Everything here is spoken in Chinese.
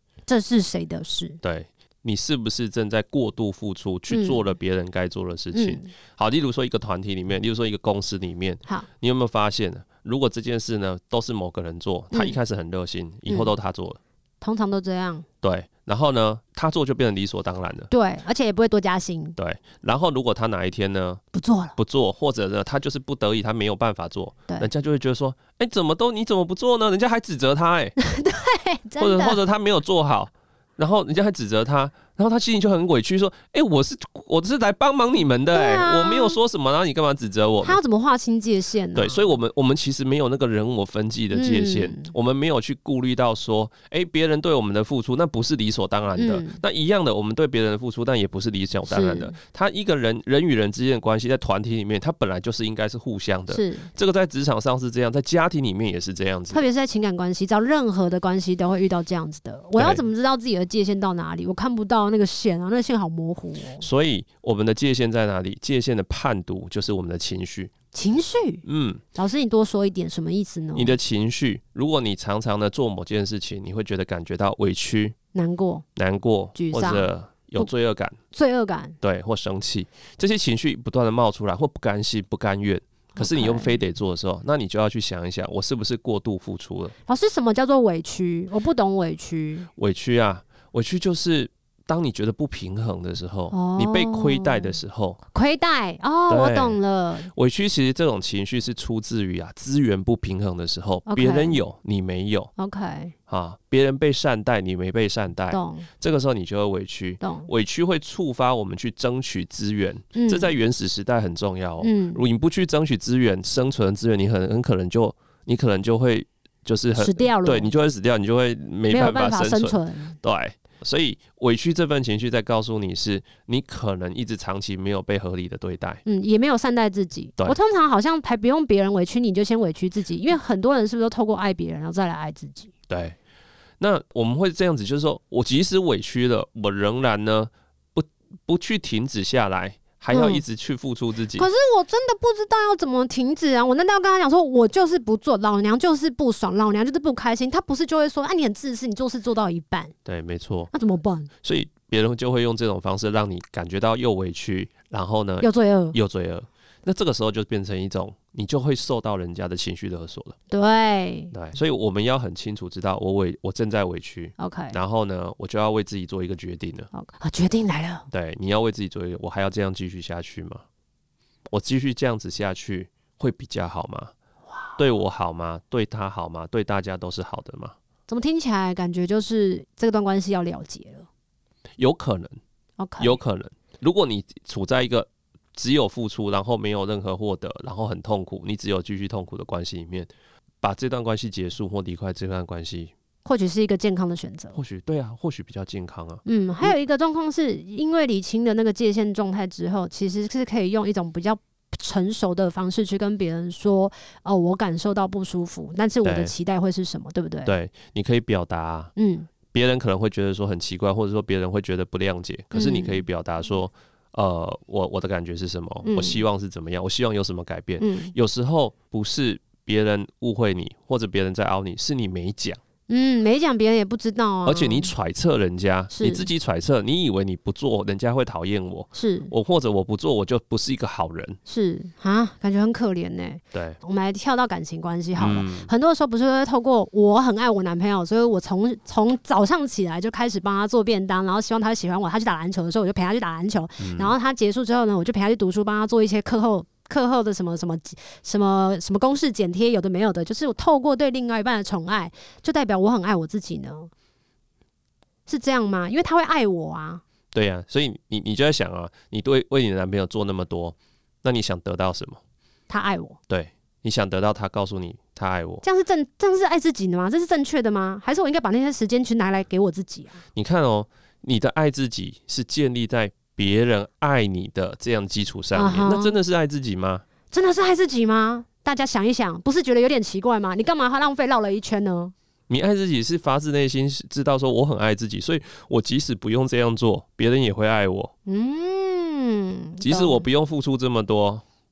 这是谁的事？对你是不是正在过度付出去做了别人该做的事情？嗯，好，例如说一个团体里面，例如说一个公司里面，好，你有没有发现呢？如果这件事呢都是某个人做，他嗯一开始很热心，以后都他做了，通常都这样，对，然后呢他做就变成理所当然了。对，而且也不会多加薪，对，然后如果他哪一天呢不做了， 不做，或者呢他就是不得已，他没有办法做，对人家就会觉得说，哎，怎么都你怎么不做呢？人家还指责他、 哎，嘿真或者或的，者他没有做好，然后人家还指责他，然后他心里就很委屈，说：“哎、我是我是来帮忙你们的、对哎、啊我没有说什么，然后你干嘛指责我他？”要怎么划清界限呢？对，所以，我们我们其实没有那个人我分际的界限，嗯我们没有去顾虑到说，哎、别人对我们的付出，那不是理所当然的。嗯那一样的，我们对别人的付出，但也不是理所当然的是。他一个人人与人之间的关系，在团体里面，他本来就是应该是互相的。是，这个在职场上是这样，在家庭里面也是这样子特。别是在情感关系，只要任何的关系都会遇到这样子的。我要对怎么知道自己的界限到哪里？我看不到那个线啊，那个线好模糊哦。所以我们的界限在哪里？界限的判读就是我们的情绪。情绪，嗯，老师，你多说一点，什么意思呢？你的情绪，如果你常常的做某件事情，你会觉得感觉到委屈、难过、难过，沮或丧者有罪恶感，罪恶感，对，或生气，这些情绪不断的冒出来，或不甘心、不甘愿。可是你又 OK 非得做的时候，那你就要去想一想，我是不是过度付出了？老师，什么叫做委屈？我不懂委屈。委屈啊，委屈就是当你觉得不平衡的时候，哦你被亏待的时候，亏待哦，对我懂了，委屈其实这种情绪是出自于啊资源不平衡的时候， OK 别人有你没有 OK，啊，别人被善待你没被善待，懂这个时候你就会委屈，懂，委屈会触发我们去争取资源，嗯这在原始时代很重要哦。嗯如果你不去争取资源、生存资源，你很很可能就你可能就会就是很死掉了，对你就会死掉，你就会没没有办办法法生生存。存，对，所以委屈这份情绪在告诉你是，你可能一直长期没有被合理的对待。嗯，也没有善待自己。对我通常好像还不用别人委屈，你就先委屈自己，因为很多人是不是都透过爱别人，然后再来爱自己？对，那我们会这样子，就是说我即使委屈了，我仍然呢不不去停止下来，还要嗯一直去付出自己。可是我真的不知道要怎么停止啊！我难道要跟他讲说，我就是不做，老娘就是不爽，老娘就是不开心？他不是就会说，啊，你很自私，你做事做到一半，对，没错，那怎么办？所以别人就会用这种方式让你感觉到又委屈，然后呢有罪恶，又罪恶。那这个时候就变成一种，你就会受到人家的情绪勒索了。对对，所以我们要很清楚知道，我委我正在委屈， ，OK，然后呢，我就要为自己做一个决定了。好啊，决定来了，对，你要为自己做一个，我还要这样继续下去吗？我继续这样子下去会比较好吗？对我好吗？对他好吗？对大家都是好的吗？怎么听起来感觉就是这段关系要了结了有可能， ？OK，有可能。如果你处在一个只有付出，然后没有任何获得，然后很痛苦，你只有继续痛苦的关系里面，把这段关系结束或离开这段关系，或许是一个健康的选择。或许对啊，或许比较健康啊。嗯，还有一个状况是因为理清的那个界限状态之后，其实是可以用一种比较成熟的方式去跟别人说，哦，我感受到不舒服，但是我的对期待会是什么，对不对？，对，你可以表达啊、嗯，别人可能会觉得说很奇怪，或者说别人会觉得不谅嗯解，可是你可以表达说，呃，我我的感觉是什么？嗯我希望是怎么样？我希望有什么改变？嗯有时候不是别人误会你，或者别人在凹你，是你没讲，嗯，没讲别人也不知道啊，而且你揣测人家，是你自己揣测，你以为你不做，人家会讨厌我，是我或者我不做，我就不是一个好人。是啊，感觉很可怜呢、对，我们来跳到感情关系好了。嗯，很多时候不是会透过我很爱我男朋友，所以我从从早上起来就开始帮他做便当，然后希望他喜欢我。他去打篮球的时候，我就陪他去打篮球。嗯然后他结束之后呢，我就陪他去读书，帮他做一些课后课后的什么什么什么什么公式剪贴，有的没有的，就是我透过对另外一半的宠爱，就代表我很爱我自己呢。是这样吗？因为他会爱我啊。对呀、所以你你就在想啊，你对为你的男朋友做那么多，那你想得到什么？他爱我，对，你想得到他告诉你他爱我。这样是正，这样是爱自己的吗？这是正确的吗？还是我应该把那些时间去拿来给我自己啊？你看哦，你的爱自己是建立在别人爱你的这样基础上面啊哈那真的是爱自己吗？真的是爱自己吗？大家想一想，不是觉得有点奇怪吗？你干嘛还浪费绕了一圈呢？你爱自己是发自内心是知道说我很爱自己，所以我即使不用这样做，别人也会爱我。嗯，即使我懂不用付出这么多，